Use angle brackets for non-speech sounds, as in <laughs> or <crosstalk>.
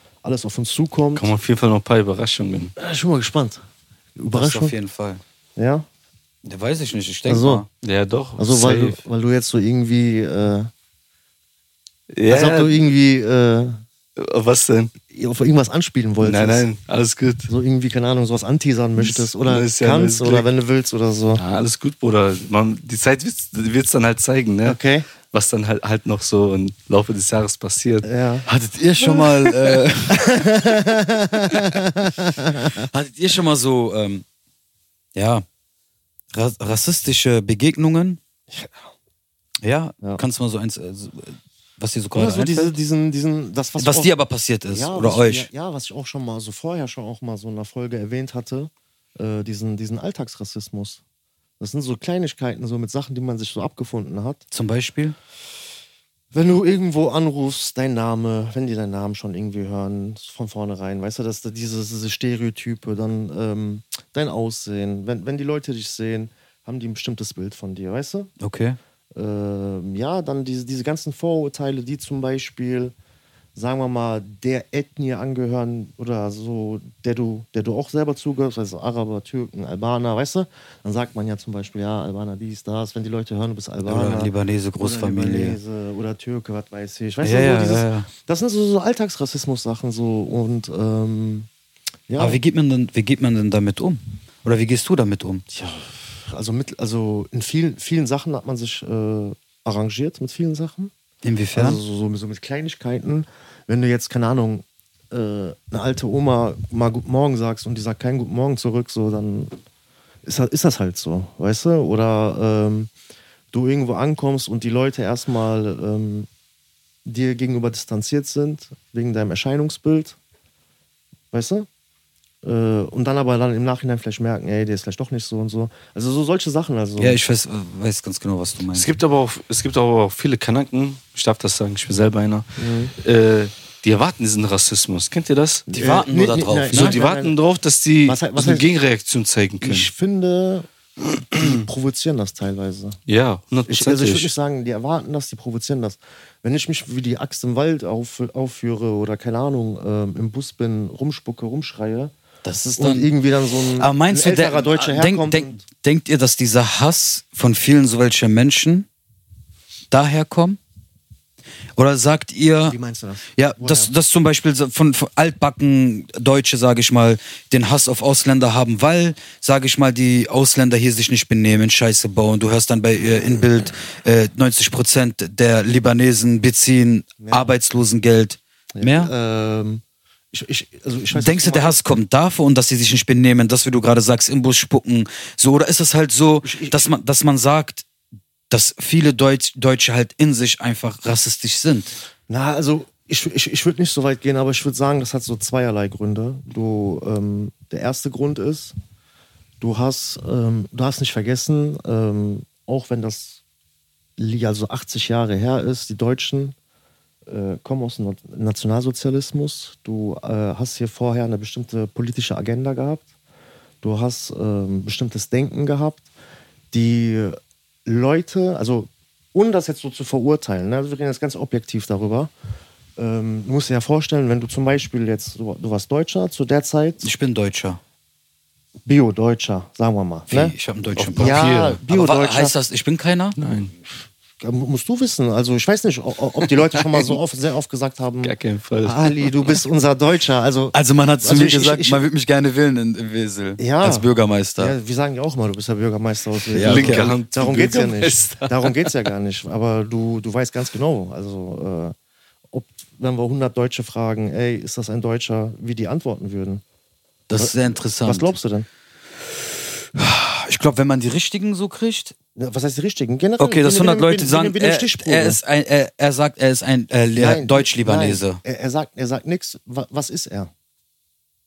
alles auf uns zukommt. Kommen auf jeden Fall noch ein paar Überraschungen. Äh, Ich bin mal gespannt. Das auf Überraschung. jeden Fall. Ja. Ja, weiß ich nicht, ich denke Also. mal. Ja, doch. Also weil du, safe. weil du jetzt so irgendwie, äh, Ja, als Also, ob du irgendwie äh, was denn? auf irgendwas anspielen wolltest. Nein, nein, alles gut. So irgendwie, keine Ahnung, sowas anteasern möchtest oder Das ist ja kannst das oder Glück. wenn du willst oder so. Ja, alles gut, Bruder. Man, die Zeit wird es dann halt zeigen, ne? Okay. Was dann halt, halt noch so im Laufe des Jahres passiert. Ja. Hattet ihr schon mal. Äh, <laughs> hattet ihr schon mal so, ähm, ja, ra rassistische Begegnungen? Ja, Ja. kannst du mal so eins, äh, so, äh, was dir so gerade Oder so einfällt? diese, diesen, diesen, das, was, was auch, dir aber passiert ist ja, oder was, euch. Ja, ja, was ich auch schon mal so vorher schon auch mal so in einer Folge erwähnt hatte, äh, diesen, diesen Alltagsrassismus. Das sind so Kleinigkeiten, so mit Sachen, die man sich so abgefunden hat. Zum Beispiel? Wenn du irgendwo anrufst, dein Name, wenn die deinen Namen schon irgendwie hören, von vornherein, weißt du, dass da diese, diese Stereotype, dann ähm, dein Aussehen, wenn, wenn die Leute dich sehen, haben die ein bestimmtes Bild von dir, weißt du? Okay. Ähm, ja, dann diese, diese ganzen Vorurteile, die zum Beispiel, sagen wir mal, der Ethnie angehören oder so, der du, der du auch selber zugehörst, also Araber, Türken, Albaner, weißt du? Dann sagt man ja zum Beispiel, ja, Albaner dies, das, wenn die Leute hören, du bist Albaner. Oder Libanese, Oder, Großfamilie. Libanese oder Türke, was weiß ich. Weißt Ja, du, so ja, dieses, ja, ja. Das sind so, so Alltagsrassismus-Sachen so und ähm, ja, Aber wie geht, man denn, wie geht man denn damit um? Oder wie gehst du damit um? ja also, mit, also in vielen, vielen Sachen hat man sich äh, arrangiert mit vielen Sachen. Inwiefern? Also so, so, so mit Kleinigkeiten. Wenn du jetzt, keine Ahnung, äh, eine alte Oma mal Guten Morgen sagst und die sagt keinen Guten Morgen zurück, so, dann ist, das- ist das halt so, weißt du? Oder ähm, du irgendwo ankommst und die Leute erstmal ähm, dir gegenüber distanziert sind, wegen deinem Erscheinungsbild, Weißt du? Äh, und dann aber dann im Nachhinein vielleicht merken, ey, der ist vielleicht doch nicht so und so. Also so solche Sachen. Also Ja, ich weiß, weiß ganz genau, was du Es meinst. gibt aber auch, es gibt aber auch viele Kanaken, ich darf das sagen, ich bin selber einer, Mhm. äh, die erwarten diesen Rassismus. Kennt ihr das? Die warten äh, nee, nur da nee, drauf. nein, ne? so, die warten drauf, dass die Was he- was so eine heißt- Gegenreaktion zeigen können. ich finde, die provozieren das teilweise. ja, Ich, also ich würde hundertprozentig. nicht sagen, die erwarten das, die provozieren das. Wenn ich mich wie die Axt im Wald auf, aufführe oder keine Ahnung, ähm, im Bus bin, rumspucke, rumschreie Das ist und dann. irgendwie dann so ein, Aber meinst ein du, der, Ah, älterer Deutscher denk, herkommt. denk, und- denkt ihr, dass dieser Hass von vielen solcher Menschen daherkommt? Oder sagt ihr, wie meinst du das? Ja, Woher? dass, dass zum Beispiel so von, von altbacken Deutsche, sage ich mal, den Hass auf Ausländer haben, weil, sage ich mal, die Ausländer hier sich nicht benehmen, Scheiße bauen. Du hörst dann bei äh, Inbild, äh, 90 Prozent der Libanesen beziehen Arbeitslosengeld. Mehr? Ähm, ich, ich, also ich weiß Denkst du, nicht, der Hass kommt davon, dass sie sich nicht benehmen, dass, wie du gerade sagst, im Bus spucken? So, oder ist es halt so, dass man, dass man sagt, dass viele Deutsch, Deutsche halt in sich einfach rassistisch sind? Na, also ich, ich, ich würde nicht so weit gehen, aber ich würde sagen, das hat so zweierlei Gründe. Du, ähm, der erste Grund ist, du hast, ähm, du hast nicht vergessen, ähm, auch wenn das li- also 80 Jahre her ist, die Deutschen äh, kommen aus dem Na- Nationalsozialismus. Du äh, hast hier vorher eine bestimmte politische Agenda gehabt. Du hast ähm, bestimmtes Denken gehabt. Die Leute, also ohne das jetzt so zu verurteilen, ne, also wir reden jetzt ganz objektiv darüber. Ähm, du musst dir ja vorstellen, wenn du zum Beispiel jetzt, du, du warst Deutscher zu der Zeit, Ich bin Deutscher. Bio-Deutscher, sagen wir mal. Wie? Ne? Ich habe einen deutschen Auf- Ja, Papier. Aber wa- Bio-Deutscher. heißt das, ich bin keiner? Nein, Ja, mu- Musst du wissen. Also ich weiß nicht, o- o- ob die Leute schon mal so oft, sehr oft gesagt haben, Gar keinen Fall. Ali, du bist unser Deutscher. Also, Also man hat zu Also mir ich- gesagt, ich- man würde mich gerne wählen in, in Wesel. Ja. Als Bürgermeister. ja, wir sagen ja auch mal, du bist ja Bürgermeister aus Ja, okay. linke Hand. Darum geht's ja nicht. Bürgermeister. Darum geht's ja gar nicht. Aber du, du weißt ganz genau, also äh, ob, wenn wir 100 Deutsche fragen, ey, ist das ein Deutscher, wie die antworten würden. Das ist sehr interessant. Was glaubst du denn? Ich glaube, wenn man die richtigen so kriegt. Ja, Was heißt die richtigen? Generell, Okay, dass wir 100 nehmen- Leute wir sagen, nehmen- wir nehmen er, Stichprobe. er, ist ein, er, er sagt, er ist ein äh, Le- Nein, Deutsch-Libanese. nein. Er, er sagt, er sagt nichts. Was ist er?